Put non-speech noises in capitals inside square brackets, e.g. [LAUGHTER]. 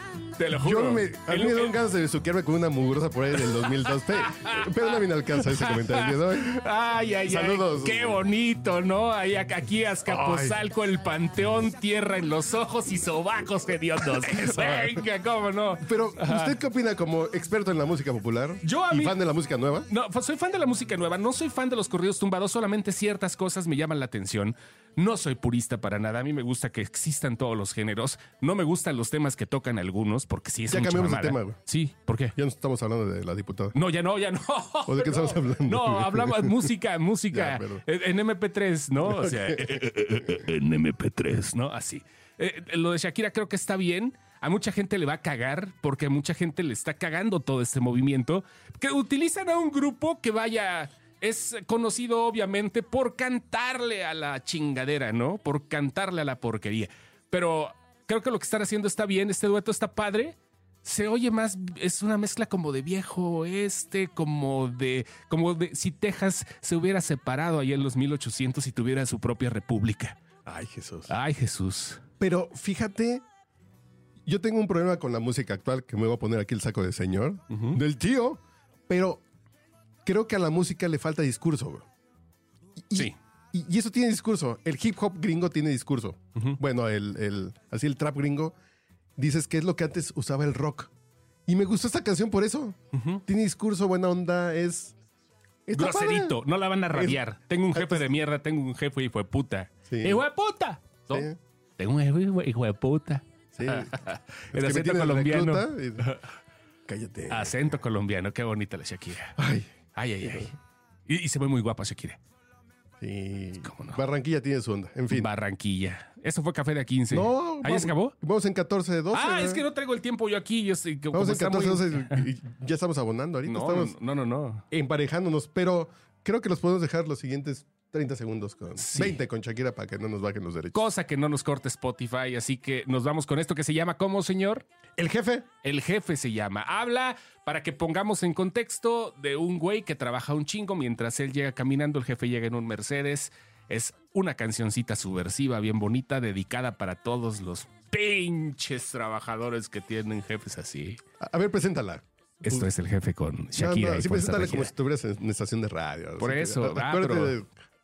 Te lo juro. Yo me, a mí El- me dieron el- ganas de besuquearme con una mugrosa por ahí del 2002. Pe- Pero no me alcanza ese comentario de hoy. Ay, ay, Saludos. ay. Qué bonito, ¿no? Ahí, ac- aquí Azcapotzalco, el panteón, tierra en los ojos y sobacos hediondos. [LAUGHS] Venga, cómo no. Pero, ¿usted qué opina como experto en la música popular? Yo a ¿Y mí- fan de la música nueva? No, fa- soy fan de la música nueva, no soy fan de los corridos tumbados, solamente ciertas cosas me llaman la atención. No soy purista para nada, a mí me gusta que existan todos los géneros, no me gustan los temas que tocan algunos, porque sí es Ya mucha cambiamos de mamada. tema, güey. Sí, ¿por qué? Ya no estamos hablando de la diputada. No, ya no, ya no. ¿O de qué No. estamos hablando? No, hablamos música, Ya, música. perdón. en en MP3, ¿no? O sea, [LAUGHS] en MP3, ¿no? Así. Eh, lo de Shakira creo que está bien. A mucha gente le va a cagar porque a mucha gente le está cagando todo este movimiento. Que utilizan a un grupo que vaya. Es conocido, obviamente, por cantarle a la chingadera, ¿no? Por cantarle a la porquería. Pero creo que lo que están haciendo está bien. Este dueto está padre se oye más, es una mezcla como de viejo oeste, como de, como de si Texas se hubiera separado allá en los 1800 y tuviera su propia república. Ay, Jesús. Ay, Jesús. Pero fíjate, yo tengo un problema con la música actual que me voy a poner aquí el saco de señor, del tío, pero creo que a la música le falta discurso, bro. Y- Sí. Y, y eso tiene discurso. El hip hop gringo tiene discurso. Bueno, el, el- así el trap gringo. Dices que es lo que antes usaba el rock. Y me gustó esta canción por eso. Tiene discurso, buena onda, es. está Groserito, padre. no la van a rabiar. Tengo un jefe de mierda, tengo un jefe hijo de puta. Sí. ¡Hijo de puta! ¿No? Sí. Tengo un jefe hijo- hijo de puta. Sí. [LAUGHS] El Es que me acento tiene colombiano. Ah, recluta y- Cállate. Acento colombiano, qué bonita la Shakira. Ay. Ay, ay, ay. Y, y se ve muy guapa Shakira. Sí. ¿Cómo no? Barranquilla tiene su onda. En fin. Barranquilla. Eso fue Café de A15. No, ¿Ahí vamos- se acabó? Vamos en 14 de 12. Ah, ¿no? es que no traigo el tiempo yo aquí. Yo estoy, como Vamos en está 14 de muy- 12 y- y ya estamos abonando ahorita. No, estamos no, no, no. emparejándonos, pero creo que los podemos dejar los siguientes 30 segundos con Sí. 20 con Shakira para que no nos bajen los derechos. Cosa que no nos corte Spotify, así que nos vamos con esto que se llama ¿Cómo, señor? El jefe El jefe se llama. Habla para que pongamos en contexto de un güey que trabaja un chingo mientras él llega caminando, el jefe llega en un Mercedes Es una cancioncita subversiva, bien bonita, dedicada para todos los pinches trabajadores que tienen jefes así. A a ver, preséntala. Esto es el jefe con Shakira. No, no, y Fuerza sí, preséntala como Regida. si estuvieras en una estación de radio. Por Así que, eso, a- ah, acuérdate pero- de-